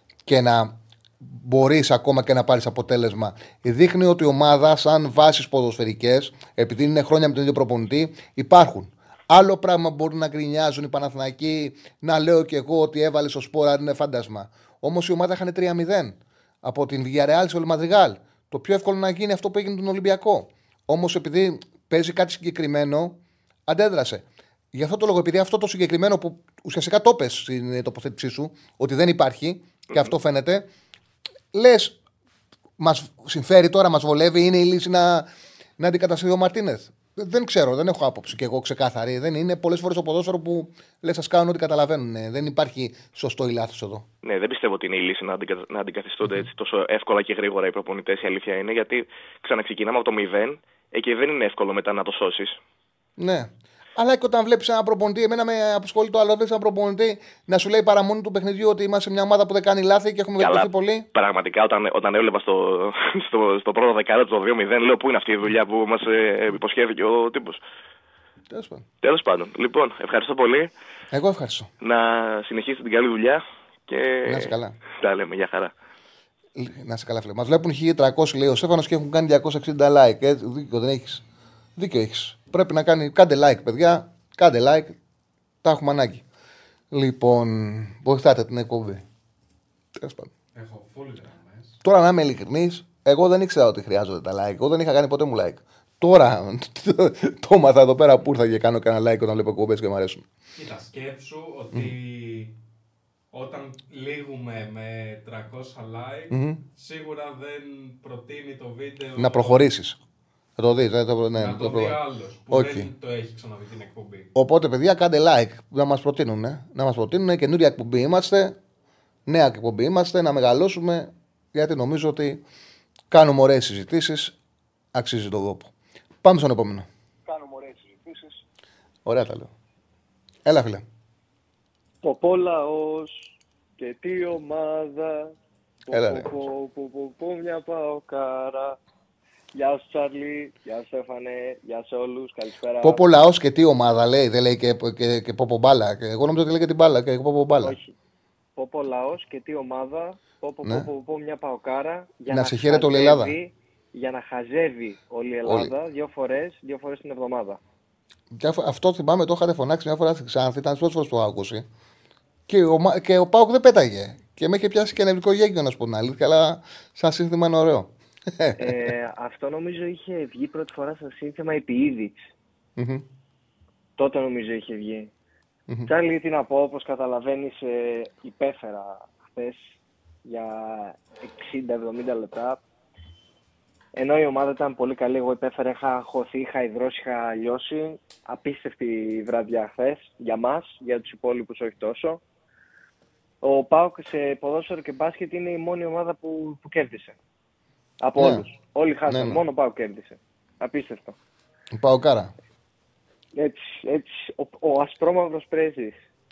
και να μπορείς ακόμα και να πάρεις αποτέλεσμα. Δείχνει ότι η ομάδα, σαν βάσεις ποδοσφαιρικές, επειδή είναι χρόνια με τον ίδιο προπονητή, υπάρχουν. Άλλο πράγμα μπορεί να γκρινιάζουν οι Παναθηναϊκοί, να λέω και εγώ ότι έβαλες στο σπόρα, είναι φάντασμα. Όμως η ομάδα είχαν 3-0 από την Villarreal στο Λεμαδριγάλ. Το πιο εύκολο να γίνει αυτό που έγινε τον Ολυμπιακό. Όμως επειδή παίζει κάτι συγκεκριμένο, αντέδρασε. Γι' αυτό το λόγο, επειδή αυτό το συγκεκριμένο που ουσιαστικά το πες στην τοποθέτησή σου, ότι δεν υπάρχει και αυτό φαίνεται, λες, μας συμφέρει τώρα, μας βολεύει, είναι η λύση να, να αντικαταστήσει ο Μαρτίνεθ. Δεν ξέρω, δεν έχω άποψη και εγώ ξεκάθαρη. Δεν είναι πολλές φορές το ποδόσφαιρο που λες, σας κάνουν ό,τι καταλαβαίνουν. Δεν υπάρχει σωστό ή λάθος εδώ. Ναι, δεν πιστεύω ότι είναι η λύση να, αντικα... να αντικαθιστούνται έτσι τόσο εύκολα και γρήγορα οι προπονητές. Η αλήθεια είναι γιατί ξαναξεκινάμε από το 0 και δεν είναι εύκολο μετά να το σώσεις. Ναι. Αλλά και όταν βλέπεις ένα προπονητή, εμένα με απασχολεί το άλλο. Βλέπεις ένα προπονητή να σου λέει παραμονή του παιχνιδιού ότι είμαστε μια ομάδα που δεν κάνει λάθη και έχουμε βελτιωθεί πολύ. Πραγματικά, όταν, όταν έβλεπα στο, στο, στο πρώτο δεκάλεπτο το 2-0, λέω πού είναι αυτή η δουλειά που μας ε, υποσχέθηκε ο τύπος; Τέλος πάντων. Τέλος πάντων. Λοιπόν, ευχαριστώ πολύ. Εγώ ευχαριστώ. Να συνεχίσετε την καλή δουλειά. Και... Να είσαι καλά. Τα λέμε, για χαρά. Να είσαι καλά, φίλε. Μας βλέπουν 1300 λέει ο Σέφανο και έχουν κάνει 260 like. Ε, δίκιο δεν έχεις. Δίκιο έχεις. Πρέπει να κάνει. Κάντε like, παιδιά. Κάντε like. Τα έχουμε ανάγκη. Λοιπόν, βοηθάτε την εκπομπή. Τέλος πάντων. Έχω full Τώρα να είμαι ειλικρινής, εγώ δεν ήξερα ότι χρειάζονται τα like. Εγώ δεν είχα κάνει ποτέ μου like. Τώρα το έμαθα εδώ πέρα που ήρθα και κάνω κανένα like όταν βλέπω εκπομπές και μου αρέσουν. Κοίτα, σκέψου ότι όταν λήγουμε με 300 like, σίγουρα δεν προτείνει το βίντεο. Να προχωρήσεις. Θα το δεις. το, ναι, να το, το δει άλλος που okay. δεν το έχει ξαναδεί την εκπομπή. Οπότε, παιδιά, κάντε like να μας προτείνουν. Ε. Να μας προτείνουν. Καινούρια εκπομπή είμαστε. Νέα εκπομπή είμαστε. Να μεγαλώσουμε. Γιατί νομίζω ότι κάνουμε ωραίες συζητήσεις. Αξίζει τον κόπο. Πάμε στον επόμενο. Κάνουμε ωραίες συζητήσεις. Ωραία τα λέω. Έλα, φίλε. Ποπόλαος και τι ομάδα. Έλα, ρε. Μια παοκάρα. Γεια σου Τσάρλι, γεια σου Στέφανε, γεια σε όλους. Καλησπέρα. Πόπο λαός και τι ομάδα λέει, δεν λέει και, και, και πόπο μπάλα. Εγώ νομίζω ότι λέει και την μπάλα και πόπο μπάλα. Όχι. Πόπο λαός και τι ομάδα, πόπο, ναι. πόπο, πόπο μια παοκάρα. Για να, να σε χαίρεται όλη η Ελλάδα. Για να χαζεύει όλη η Ελλάδα όλη. δύο φορές δύο φορές την εβδομάδα. Και αυτό θυμάμαι, το είχατε φωνάξει μια φορά στην Ξάνθη, ήταν πρώτη φορά που το άκουσε. Και ο, και ο Πάουκ δεν πέταγε. Και με είχε πιάσει και νευρικό γέγιο να σου πω την αλήθεια, αλλά σαν σύνθημα είναι ωραίο ε, αυτό νομίζω είχε βγει πρώτη φορά στο σύνθημα επί Τότε νομίζω είχε βγει. Τσάρλι, τι να πω, όπως καταλαβαίνεις, ε, υπέφερα χθες για 60-70 λεπτά. Ενώ η ομάδα ήταν πολύ καλή, εγώ υπέφερα, είχα χωθεί, είχα υδρώσει, είχα λιώσει. Απίστευτη βραδιά χθες για μας, για τους υπόλοιπους όχι τόσο. Ο Πάοκ σε ποδόσφαιρο και μπάσκετ είναι η μόνη ομάδα που, που κέρδισε. Από Ναι. όλους. Όλοι χάσαν, Ναι, ναι. μόνο ο Πάοκ κέρδισε. Απίστευτο. Παοκάρα. Έτσι, έτσι, ο, ο ασπρόμαυρος πρέσβης.